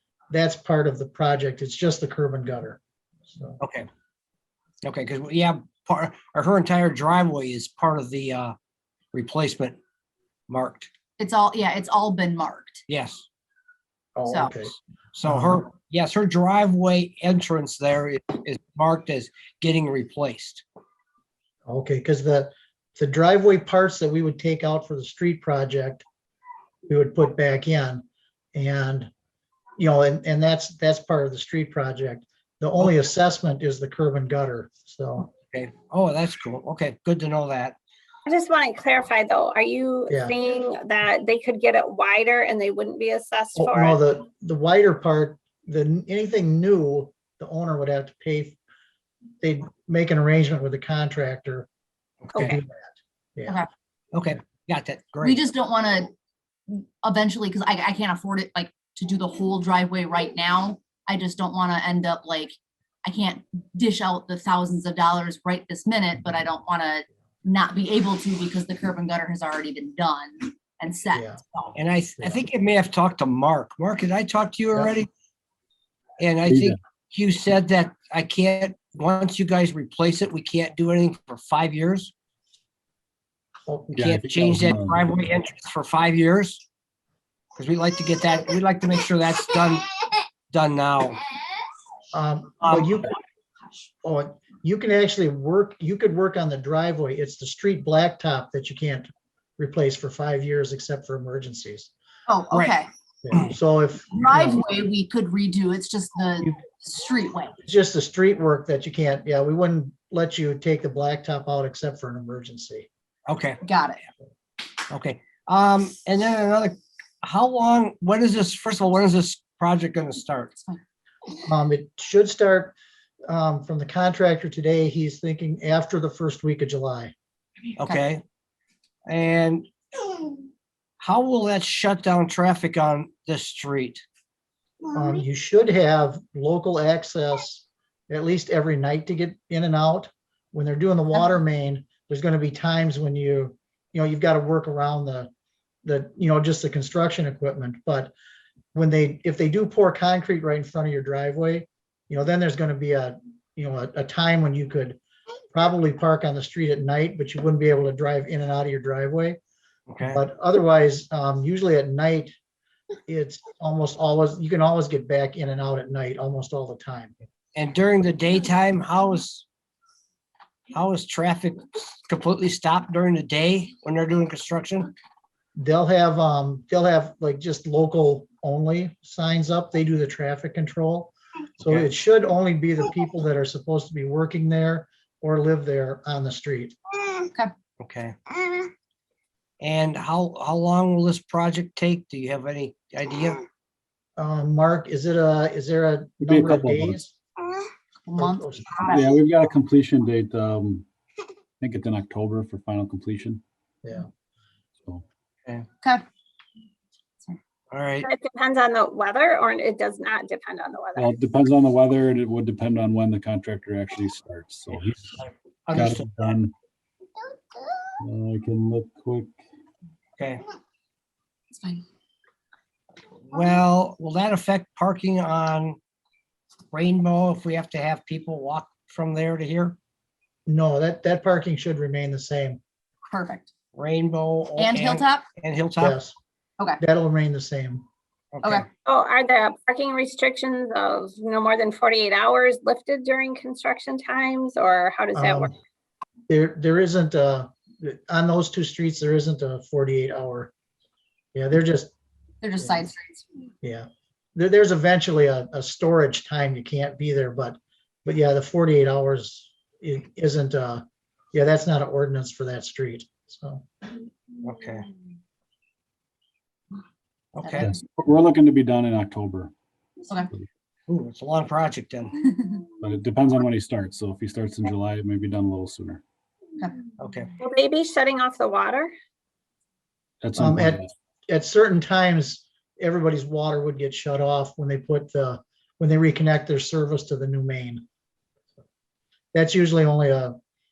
That's part of the project. It's just the curb and gutter. So, Okay. Okay, because, yeah, part, or her entire driveway is part of the uh replacement marked, It's all, yeah, it's all been marked. yes. oh, So- okay. So her, yes, her driveway entrance there is is marked as getting replaced. Okay, because the, the driveway parts that we would take out for the street project, we would put back in. And, you know, and, and that's, that's part of the street project. The only assessment is the curb and gutter, so, Okay, oh, that's cool. Okay, good to know that. I just want to clarify though, are you Yeah. saying that they could get it wider and they wouldn't be assessed oh, for no, it? the, the wider part, the, anything new, the owner would have to pay. They'd make an arrangement with the contractor. to Okay, do that. Yeah, okay, got that, We great. just don't want to eventually, because I, I can't afford it, like, to do the whole driveway right now. I just don't want to end up like, I can't dish out the thousands of dollars right this minute, but I don't want to not be able to because the curb and gutter has already been done and Yeah. set. So, And I, I think I may have talked to Mark. Mark, did I talk to you Yeah. already? And I Yeah. think you said that I can't, once you guys replace it, we can't do anything for five years? Oh, We Yeah, I can't think that change was that mine. driveway entrance for five years? Because we like to get that, we'd like to make sure that's done, done now. Um, Um, well, you, oh, you can actually work, you could work on the driveway. It's the street blacktop that you can't replace for five years except for emergencies. Oh, Right. okay. Yeah, So if, you know, Driveway, we could redo. It's just the streetway. it's just the street work that you can't, yeah, we wouldn't let you take the blacktop out except for an emergency. Okay, Got it. okay. Um, and then another, how long, when is this, first of all, when is this project gonna start? It's fine. Um, it should start, um, from the contractor today. He's thinking after the first week of July. Okay? And how will that shut down traffic on this street? Um, you should have local access at least every night to get in and out. When they're doing the water main, there's gonna be times when you, you know, you've got to work around the, the, you know, just the construction equipment, but when they, if they do pour concrete right in front of your driveway, you know, then there's gonna be a, you know, a, a time when you could probably park on the street at night, but you wouldn't be able to drive in and out of your driveway. Okay, But otherwise, um, usually at night, it's almost always, you can always get back in and out at night, almost all the time. and during the daytime, how is, how is traffic completely stopped during the day when they're doing construction? They'll have, um, they'll have like just local only signs up. They do the traffic control. So Okay. it should only be the people that are supposed to be working there or live there on the street. Okay. And how, how long will this project take? Do you have any idea? Um, Mark, is it a, is there a It'd be a number of couple of months. days? A month. Or- Yeah, we've got a completion date, um, I think it's in October for final completion. Yeah. So, Okay. All right, It depends on the weather or it does not depend on the well, weather. it depends on the weather and it would depend on when the contractor actually starts, so he's got understood, it done. Uh, I can look quick, okay. It's fine. Well, will that affect parking on Rainbow if we have to have people walk from there to here? No, that, that parking should remain the same. Perfect. Rainbow? o- And Hilltop? And Hilltop? Yes. Okay. That'll remain the same. Okay, Oh, are the parking restrictions of no more than forty-eight hours lifted during construction times or how does that work? Um, There, there isn't a, on those two streets, there isn't a forty-eight hour. Yeah, they're just, They're just side streets. yeah, there, there's eventually a, a storage time. You can't be there, but, but yeah, the forty-eight hours is isn't, uh, yeah, that's not an ordinance for that street, so. okay. That Okay, works. we're looking to be done in October, ooh, it's a long project then. but it depends on when he starts, so if he starts in July, it may be done a little sooner. Okay, Will they be shutting off the water? That's Um, something, at- At certain times, everybody's water would get shut off when they put the, when they reconnect their service to the new main. That's usually only a,